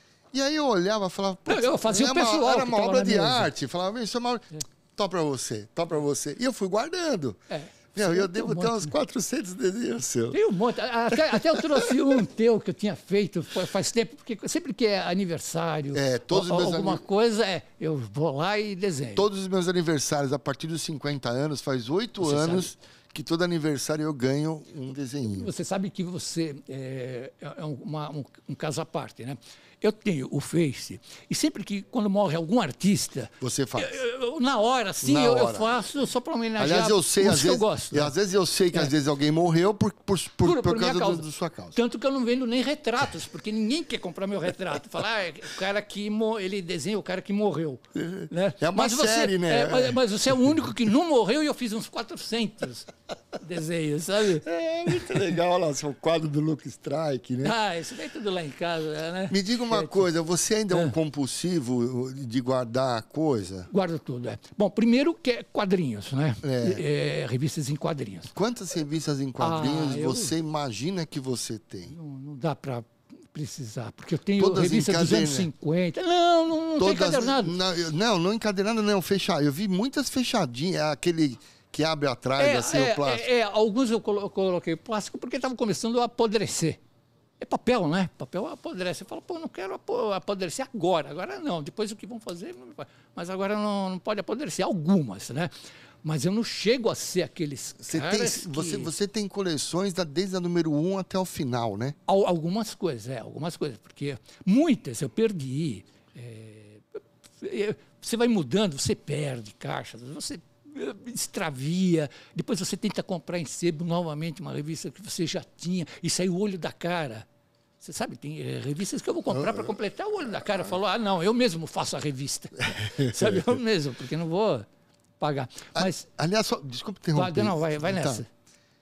E aí eu olhava e falava, "Putz, Eu- eu fazia o era pessoal uma, era que uma tava obra na de mesa." arte. Falava, isso é uma obra. Tó pra você, tó pra você. E eu fui guardando. É. Meu, Você eu tem um devo ter monte, uns 400 desenhos seus. Tem um monte. Até, até eu trouxe um teu que eu tinha feito fa- faz tempo, porque sempre que é aniversário, É, todos os ou- ou meus alguma ani- coisa, é, eu vou lá e desenho. Todos os meus aniversários, a partir dos 50 anos, faz oito Você anos que todo aniversário eu ganho um desenho. Você sabe que você é, é um- uma- um, um caso à parte, né? Eu tenho o Face e sempre que, quando morre algum artista, Você faz. eu- eu- na hora, sim, Na eu, eu hora. faço só para homenagear Aliás, eu sei, os às que vezes, eu gosto. né? É. e às vezes eu sei que às vezes alguém morreu por, por, por, por minha causa do- causa. do sua causa. Tanto que eu não vendo nem retratos, porque ninguém quer comprar meu retrato. Falar, ah, o cara que mo- ele desenha o cara que morreu. Né? É uma você, série, né? é, mas, mas você é o único que não morreu e eu fiz uns 400 desenhos, sabe? É muito legal, olha lá, seu quadro do Luke Strike, né? Ah, isso daí tudo lá em casa, né? Me diga uma coisa, você ainda Ah. é um compulsivo de guardar coisa? Guardo tudo, é. Bom, primeiro que é quadrinhos, né? É, revistas em quadrinhos. Quantas revistas em quadrinhos Ah, eu- você imagina que você tem? Não, não dá para precisar, porque eu tenho Todas né? revista dos encadena- anos 50. Não, não, não tem cadernado. Não, eu- não, não encadernado, não, fechado. Eu vi muitas fechadinhas, é aquele que abre atrás, assim, o plástico. é, é, alguns eu colo- coloquei plástico porque estavam começando a apodrecer. É papel, né? Papel apodrece. Eu falo, pô, não quero apo- apodrecer agora. Agora não. Depois o que vão fazer, não vai. mas agora não, não pode apodrecer. Algumas, né? Mas eu não chego a ser aqueles Você, tem, caras é que... você, você tem coleções da- desde a número 1 até o final, né? Al- Algumas coisas, é, algumas coisas, porque muitas eu perdi. é, é, você vai mudando, você perde caixas, você é, extravia, depois você tenta comprar em sebo novamente uma revista que você já tinha e sai o olho da cara. Você sabe, tem é, revistas que eu vou Ah, comprar para completar o olho da cara. Falou, ah, não, eu mesmo faço a revista. sabe, eu mesmo, porque não vou pagar. Mas, Aliás, só, desculpa vai, interromper. não, vai, vai Ah, Tá. nessa.